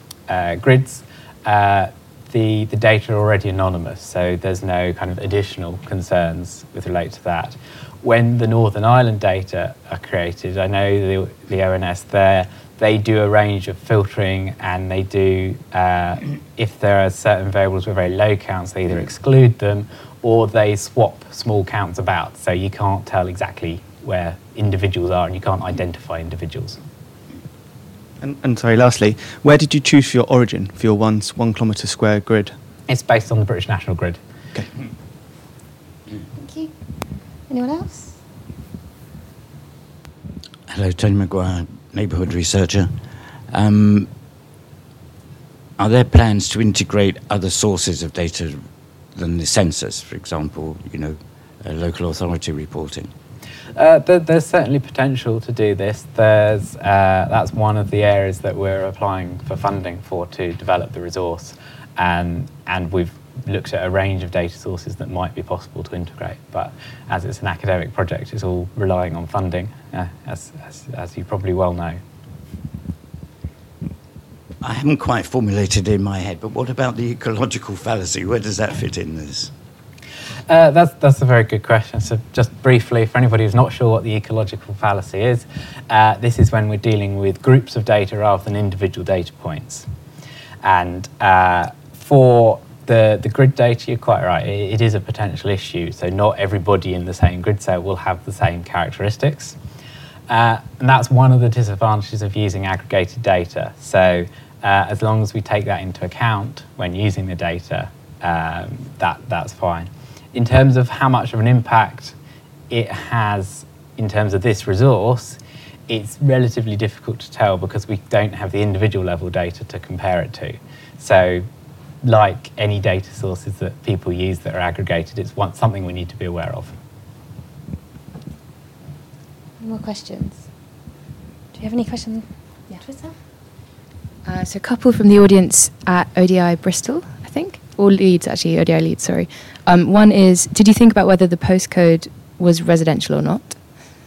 uh, grids, uh, the, the data are already anonymous, so there's no kind of additional concerns with relate to that. When the Northern Ireland data are created, I know the, the ONS there, they do a range of filtering and they do, uh, if there are certain variables with very low counts, they either exclude them or they swap small counts about, so you can't tell exactly where individuals are and you can't identify individuals. And, and sorry, lastly, where did you choose for your origin for your one, one kilometre square grid? It's based on the British National Grid. Okay. Thank you. Anyone else? Hello, Tony McGuire, neighbourhood researcher. Um, are there plans to integrate other sources of data than the census, for example, you know, uh, local authority reporting? Uh, there, there's certainly potential to do this. There's, uh, that's one of the areas that we're applying for funding for to develop the resource. And, and we've looked at a range of data sources that might be possible to integrate. But as it's an academic project, it's all relying on funding, uh, as, as, as you probably well know. I haven't quite formulated in my head, but what about the ecological fallacy? Where does that fit in this? Uh, that's, that's a very good question. So, just briefly, for anybody who's not sure what the ecological fallacy is, uh, this is when we're dealing with groups of data rather than individual data points. And uh, for the, the grid data, you're quite right, it, it is a potential issue. So, not everybody in the same grid set will have the same characteristics. Uh, and that's one of the disadvantages of using aggregated data. So, uh, as long as we take that into account when using the data, um, that, that's fine in terms of how much of an impact it has in terms of this resource, it's relatively difficult to tell because we don't have the individual level data to compare it to. So, like any data sources that people use that are aggregated, it's one, something we need to be aware of. Any more questions? Do you have any questions? Yeah. Twitter? Uh, so, a couple from the audience at ODI Bristol, I think, or Leeds actually, ODI Leeds. Sorry. Um, one is, did you think about whether the postcode was residential or not?